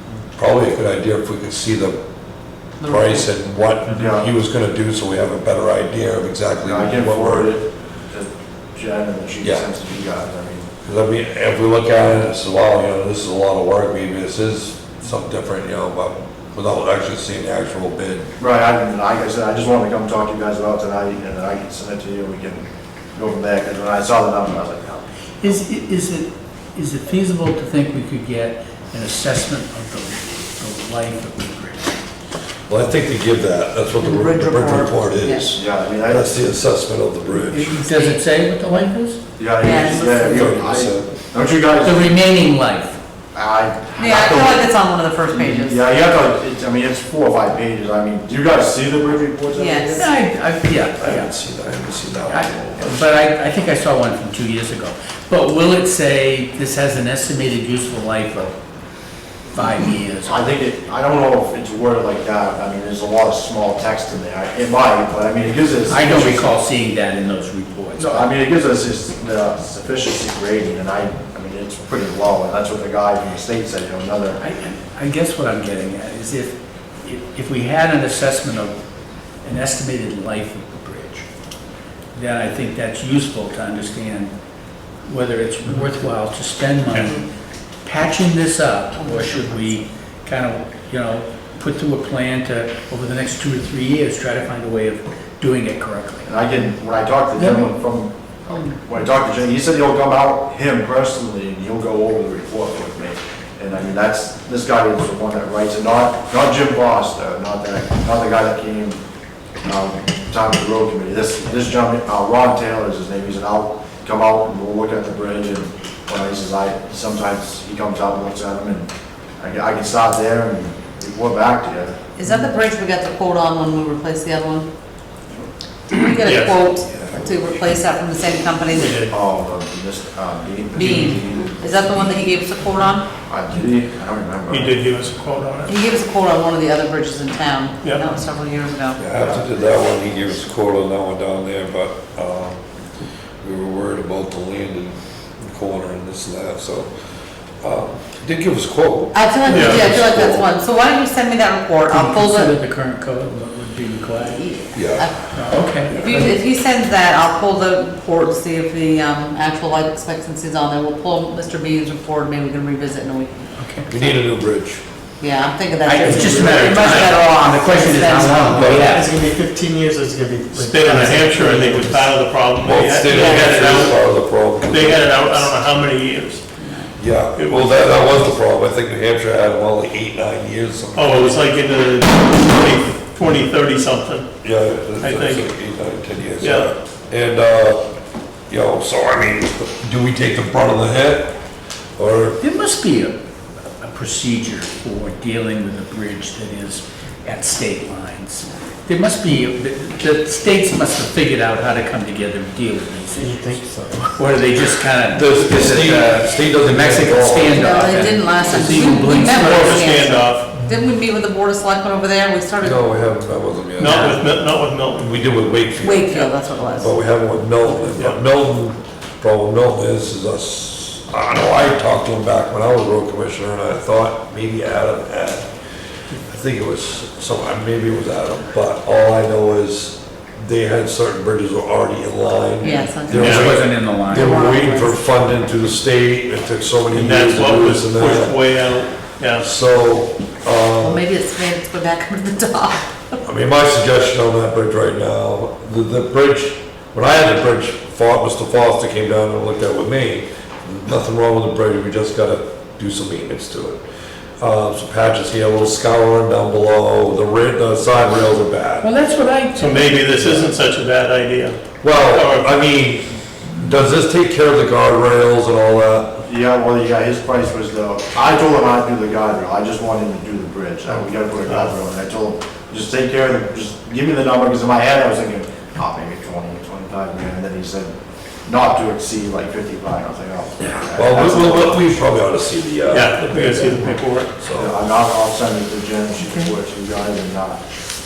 probably a good idea if we could see the price and what Yeah. he was gonna do, so we have a better idea of exactly And I can what forward we're. it to Jen and then she Yeah. sends it to you guys, I mean, Because I mean, if we look at it, and say, wow, you know, this is a lot of work, maybe this is something different, you know, but without actually seeing the actual bid. right, I, and like I said, I just wanted to come talk to you guys about tonight, and then I can send it to you, we can go from there, because when I saw the number, I was like, oh. Is, is it, is it feasible to think we could get an assessment of the, the life of the bridge? Well, I think they give that, that's what the The bridge bridge report, report is. yes. Yeah, I mean, I, That's the assessment of the bridge. It- Does it say what the life is? yeah, I- Yeah, it's- yeah, you, Thirty percent. I- don't you guys? The remaining life. I. Yeah, I feel like that's on one of the first pages. Yeah, you have to, it's, I mean, it's four or five pages, I mean, do you guys see the bridge reports? every Yes. year? Yeah, I, I I, yeah, yeah. haven't seen that, I haven't seen that one. I- But I, I think I saw one from two years ago. But will it say this has an estimated useful life of five years? I think it, I don't know if it's worded like that, I mean, there's a lot of small text in there, it might, but I mean, it gives us. I don't recall seeing that in those reports. No, I mean, it gives us this, the sufficiency grading, and I, I mean, it's pretty low, and that's what the guy from the state said, you know, another, I, I guess what I'm getting at is if, if- if we had an assessment of an estimated life of the bridge, then I think that's useful to understand whether it's worthwhile to spend money patching this up, or should we kind of, you know, put through a plan to, over the next two or three years, try to find a way of doing it correctly. and I can, when I talked to him from, when I talked to Jim, he said he'll come out, him personally, and he'll go over the report with me. And I mean, that's, this guy was the one that writes it, not, not Jim Foster, not that, not the guy that came, um, time of the road committee. This, this gentleman, uh, Ron Taylor is his name, he said, I'll come out and we'll look at the bridge and, well, he says, I, sometimes he comes out and looks at them and I can, I can stop there and report back to you. Is that the bridge we got the quote on when we replaced the other one? We got a Yes. quote to replace that from the same company, We did. Oh, um, this, um, Dean? Bean. Is that the one that he gave us a quote on? Uh, did he? I don't remember. He did give us a quote on He it. gave us a quote on one of the other bridges in town. Yeah. That was several years ago. Yeah, After did that one, he gave us a quote on that one down there, but, um, we were worried about the land and the corner and this and that, so, um, he did give us a quote. I feel like, Yeah. yeah, I feel like that's one. So why don't you send me that report? I'll pull Consider the. the current code, what would be required. Yeah. Oh, If you, Okay. if he sends that, I'll pull the report, see if the, um, actual life expectancy is on there. We'll pull Mr. Bean's report, maybe we can revisit in a week. Okay. We need a new bridge. Yeah, I'm thinking that's. I- It's just a matter of Much better time. off. Um, The question is That's- how long, but yeah. It's gonna be fifteen years, or it's gonna be. like- State of New Hampshire, and they was part of the problem. Well, They had state they of had it Hampshire is out, part of the problem. they had it out, I don't know how many years. Yeah, well, that, that was the problem. I think New Hampshire had them all like eight, nine years. something. Oh, it was like in the 20, 20, 30 something. Yeah, it's Oh, I like think. eight, nine, ten years. Yeah. And, uh, you know, so I mean, do we take the brunt of the hit? Or, There must be a, a procedure for dealing with a bridge that is at state lines. There must be, the, the states must have figured out how to come together and deal with these You think issues. so? Or do they just kind of? The- the state- state doesn't Mexican get involved. standoff. No, they and didn't last time. it's even We- we blinks met More through. of a standoff. Didn't we meet with the Board of Selectmen over there? We started no, we haven't, that wasn't yet. Not with, Mil- not with Milton. We did with Wakefield. Wakefield, that's what it was. But we haven't with Milton, Yeah. but Milton, problem with Milton is, is us, I know I talked to him back when I was road commissioner, and I thought maybe Adam had, I think it was some, maybe it was Adam, but all I know is they had certain bridges were already in line. Yes, I They were It Yeah. waiting- wasn't in the They line. were waiting for funding through the state, it took so many And years that's to what do was this and pushed that. way out, yeah. So, Well, maybe it's made its way back up to the top. I mean, my suggestion on that bridge right now, the, the bridge, when I had the bridge, Fo- Mr. Foster came down and looked at it with me. Nothing wrong with the bridge, we just gotta do some maintenance to it. Uh, some patches here, a little scouring down below, the ri, the side rails are bad. Well, that's what I, So maybe this isn't such a bad idea. Well, I mean, does this take care of the guardrails and all that? Yeah, well, yeah, his price was the, I told him I'd do the guardrail, I just wanted him to do the bridge, I- we gotta put a guardrail, and I told him, just take care of the, just give me the number, because in my head, I was thinking, oh, maybe twenty, twenty-five grand, and then he said, not to exceed like fifty-five, I was like, oh. okay. Well, we, we, we probably ought to see the, uh. Yeah, the we gotta see the paper. paperwork. So, I'm not, I'll send it to Jen, she can work to you guys, and, uh,